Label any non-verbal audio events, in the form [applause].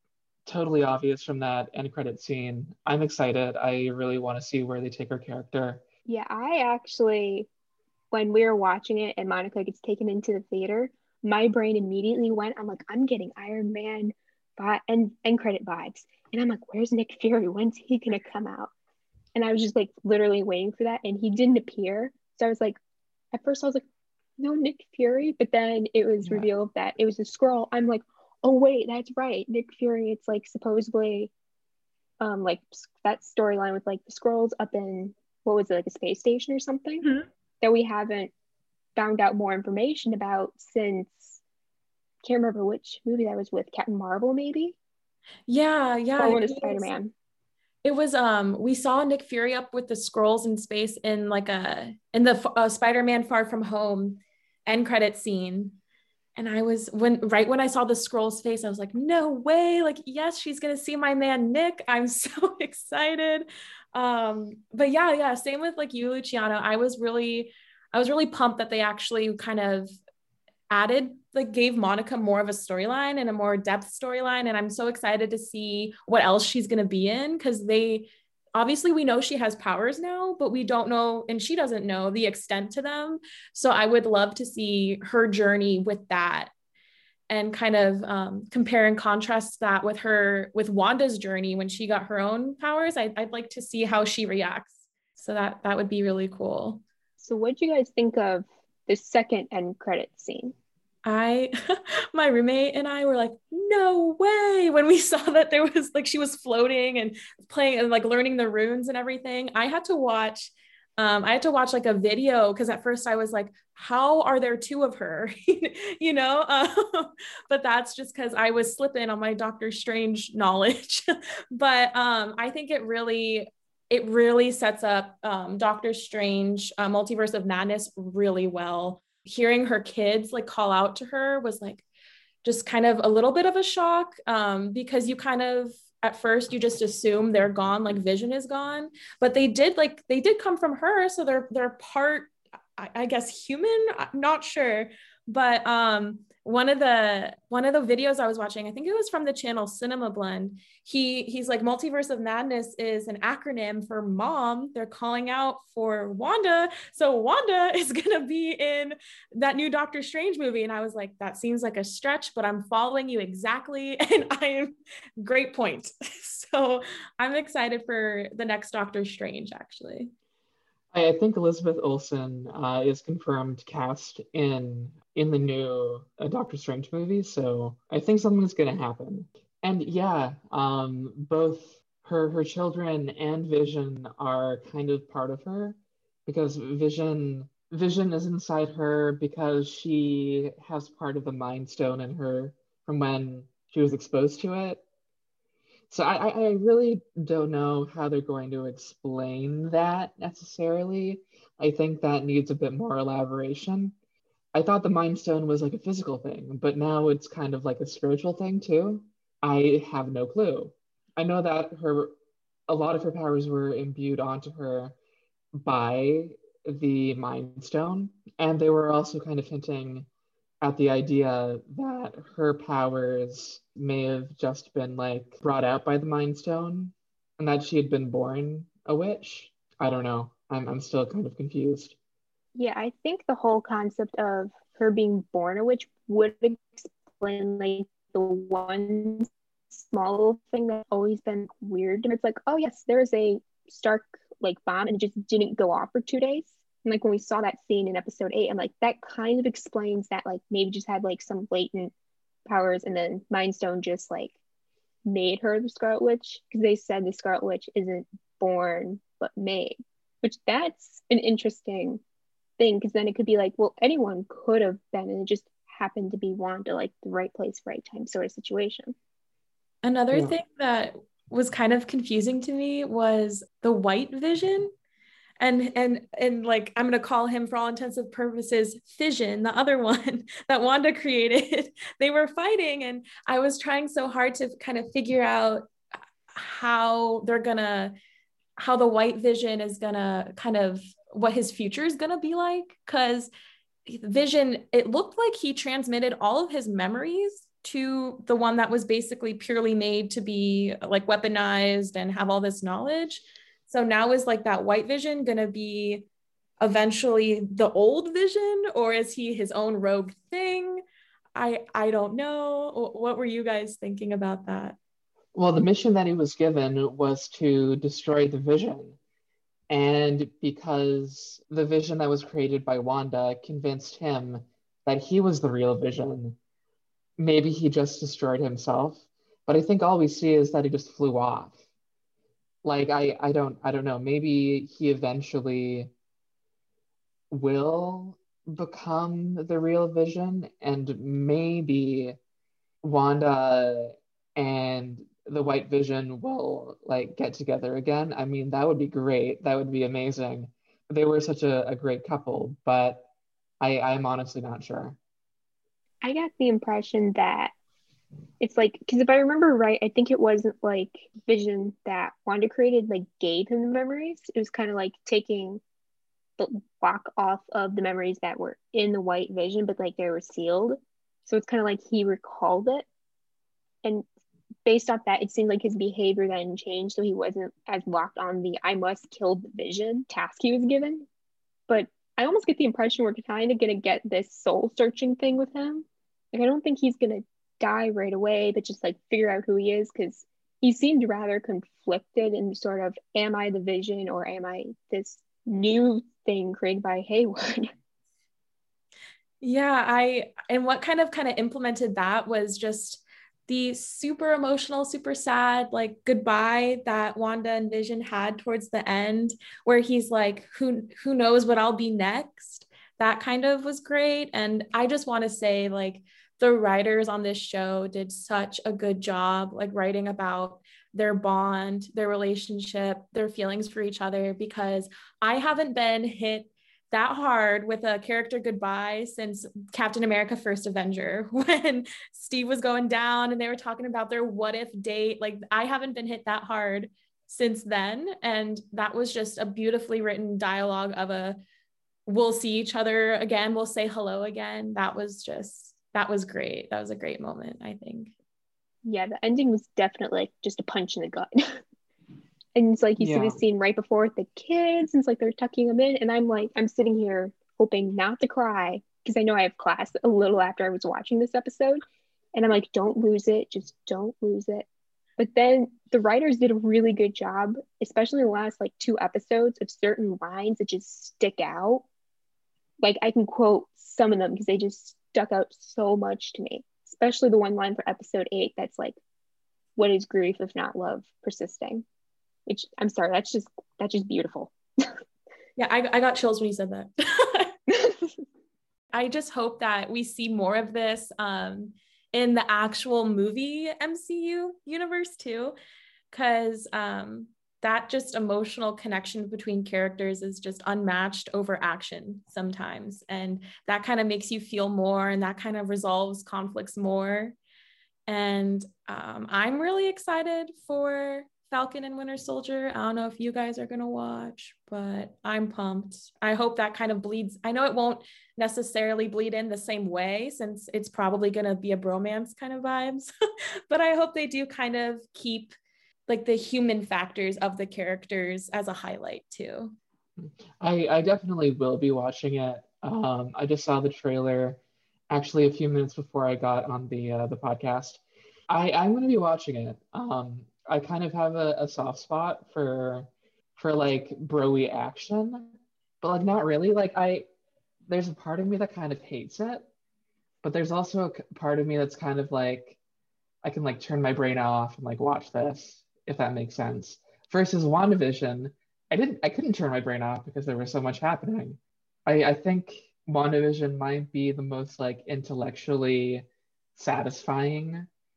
totally obvious from that end credit scene i'm excited i really want to see where they take her character yeah i actually when we were watching it and monica gets taken into the theater my brain immediately went i'm like i'm getting iron man and end credit vibes. And I'm like, where's Nick Fury? When's he gonna come out? And I was just like literally waiting for that, and he didn't appear. So I was like, at first I was like, no Nick Fury, but then it was yeah. revealed that it was a scroll. I'm like, oh wait, that's right, Nick Fury. It's like supposedly, um, like that storyline with like the scrolls up in what was it like a space station or something mm-hmm. that we haven't found out more information about since can't remember which movie that was with Captain Marvel, maybe. Yeah, yeah. Or one Spider Man. It was um we saw Nick Fury up with the scrolls in space in like a in the uh, Spider-Man Far From Home end credit scene. And I was when right when I saw the scroll's face, I was like, no way! Like, yes, she's gonna see my man Nick. [laughs] I'm so excited. Um, but yeah, yeah, same with like you, Luciano. I was really, I was really pumped that they actually kind of added like gave Monica more of a storyline and a more depth storyline and I'm so excited to see what else she's to be in cuz they obviously we know she has powers now but we don't know and she doesn't know the extent to them. So I would love to see her journey with that and kind of um, compare and contrast that with her with Wanda's journey when she got her own powers. I, I'd like to see how she reacts. So that that would be really cool. So what do you guys think of the second end credit scene. I, [laughs] my roommate and I were like, no way. When we [laughs] saw that there was like, she was floating and playing and like learning the runes and everything, I had to watch, um, I had to watch like a video because at first I was like, how are there two of her? [laughs] you know, uh, but that's just because I was slipping on my Doctor Strange knowledge. but um, I think it really, it really sets up um, Doctor Strange, uh, Multiverse of Madness really well. Hearing her kids like call out to her was like just kind of a little bit of a shock um, because you kind of at first you just assume they're gone, like Vision is gone, but they did like they did come from her, so they're they're part, I, I guess, human. I'm not sure, but um, one of the one of the videos I was watching, I think it was from the channel Cinema Blend. He he's like Multiverse of Madness is an acronym for mom. They're calling out for Wanda. So Wanda [laughs] is gonna be in that new Doctor Strange movie. And I was like, that seems like a stretch, but I'm following you exactly. [laughs] And I am great point. [laughs] So I'm excited for the next Doctor Strange actually. I think Elizabeth Olsen uh, is confirmed cast in in the new uh, Doctor Strange movie, so I think something's gonna happen. And yeah, um, both her her children and Vision are kind of part of her because Vision Vision is inside her because she has part of the Mind Stone in her from when she was exposed to it. So I, I really don't know how they're going to explain that necessarily. I think that needs a bit more elaboration. I thought the Mind Stone was like a physical thing, but now it's kind of like a spiritual thing too. I have no clue. I know that her a lot of her powers were imbued onto her by the Mind Stone, and they were also kind of hinting at the idea that her powers may have just been like brought out by the Mind Stone and that she had been born a witch. I don't know. I'm, I'm still kind of confused. Yeah, I think the whole concept of her being born a witch would explain like the one small thing that's always been weird. And it's like, oh yes, there is a Stark like bomb and it just didn't go off for two days. And like when we saw that scene in episode eight, I'm like, that kind of explains that like maybe just had like some latent powers, and then Mind Stone just like made her the Scarlet Witch because they said the Scarlet Witch isn't born but made, which that's an interesting thing because then it could be like, well, anyone could have been, and it just happened to be Wanda, like the right place, right time sort of situation. Another yeah. thing that was kind of confusing to me was the white vision and and and like i'm going to call him for all intensive purposes fission the other [laughs] one that wanda created. [laughs] They were fighting and i was trying so hard to kind of figure out how they're going to how the white vision is going to kind of what his future is going to be like. Cuz vision it looked like he transmitted all of his memories to the one that was basically purely made to be like weaponized and have all this knowledge so now is like that white vision going to be eventually the old vision or is he his own rogue thing? I I don't know. What were you guys thinking about that? Well, the mission that he was given was to destroy the vision. And because the vision that was created by Wanda convinced him that he was the real vision, maybe he just destroyed himself. But I think all we see is that he just flew off like I I don't I don't know. Maybe he eventually will become the real vision and maybe Wanda and the white vision will like get together again. I mean, that would be great. That would be amazing. They were such a, a great couple, but I I'm honestly not sure. I got the impression that it's like because if I remember right, I think it wasn't like Vision that Wanda created like gave him the memories. It was kind of like taking the block off of the memories that were in the white vision, but like they were sealed. So it's kind of like he recalled it. And based off that, it seemed like his behavior then changed. So he wasn't as locked on the I must kill the vision task he was given. But I almost get the impression we're kind of to get this soul searching thing with him. Like, I don't think he's to die right away, but just like figure out who he is because he seemed rather conflicted in sort of am I the vision or am I this new thing created by Hayward? [laughs] Yeah, I and what kind of kind of implemented that was just the super emotional, super sad, like goodbye that Wanda and Vision had towards the end, where he's like, who who knows what I'll be next? That kind of was great. And I just want to say, like, the writers on this show did such a good job like writing about their bond their relationship their feelings for each other because i haven't been hit that hard with a character goodbye since Captain America First Avenger [laughs] when Steve was going down and they were talking about their what if date. Like, I haven't been hit that hard since then. And that was just a beautifully written dialogue of a we'll see each other again, we'll say hello again. That was just that was great. That was a great moment, I think. Yeah, the ending was definitely like just a punch in the gut. [laughs] and it's like you yeah. see the scene right before with the kids, and it's like they're tucking them in, and I'm like, I'm sitting here hoping not to cry because I know I have class a little after I was watching this episode. And I'm like, don't lose it, just don't lose it. But then the writers did a really good job, especially in the last like two episodes, of certain lines that just stick out. Like I can quote some of them because they just stuck out so much to me, especially the one line for episode eight that's like, what is grief if not love persisting? Which I'm sorry, that's just that's just beautiful. [laughs] yeah, I, I got chills when you said that. [laughs] I just hope that we see more of this um, in the actual movie MCU universe too, because um, that just emotional connection between characters is just unmatched over action sometimes. And that kind of makes you feel more and that kind of resolves conflicts more. And um, i'm really excited for falcon and winter soldier. I don't know if you guys are going to watch but i'm pumped. I hope that kind of bleeds i know it won't necessarily bleed in the same way since it's probably going to be a bromance kind of vibes [laughs] but i hope they do kind of keep like the human factors of the characters as a highlight too. I, I definitely will be watching it. Um, I just saw the trailer actually a few minutes before I got on the uh, the podcast. I, I'm going to be watching it. Um, I kind of have a, a soft spot for for like broy action, but like not really. Like I, there's a part of me that kind of hates it, but there's also a part of me that's kind of like I can like turn my brain off and like watch this, if that makes sense. Versus WandaVision, I didn't I couldn't turn my brain off because there was so much happening. I, I think WandaVision might be the most like intellectually satisfying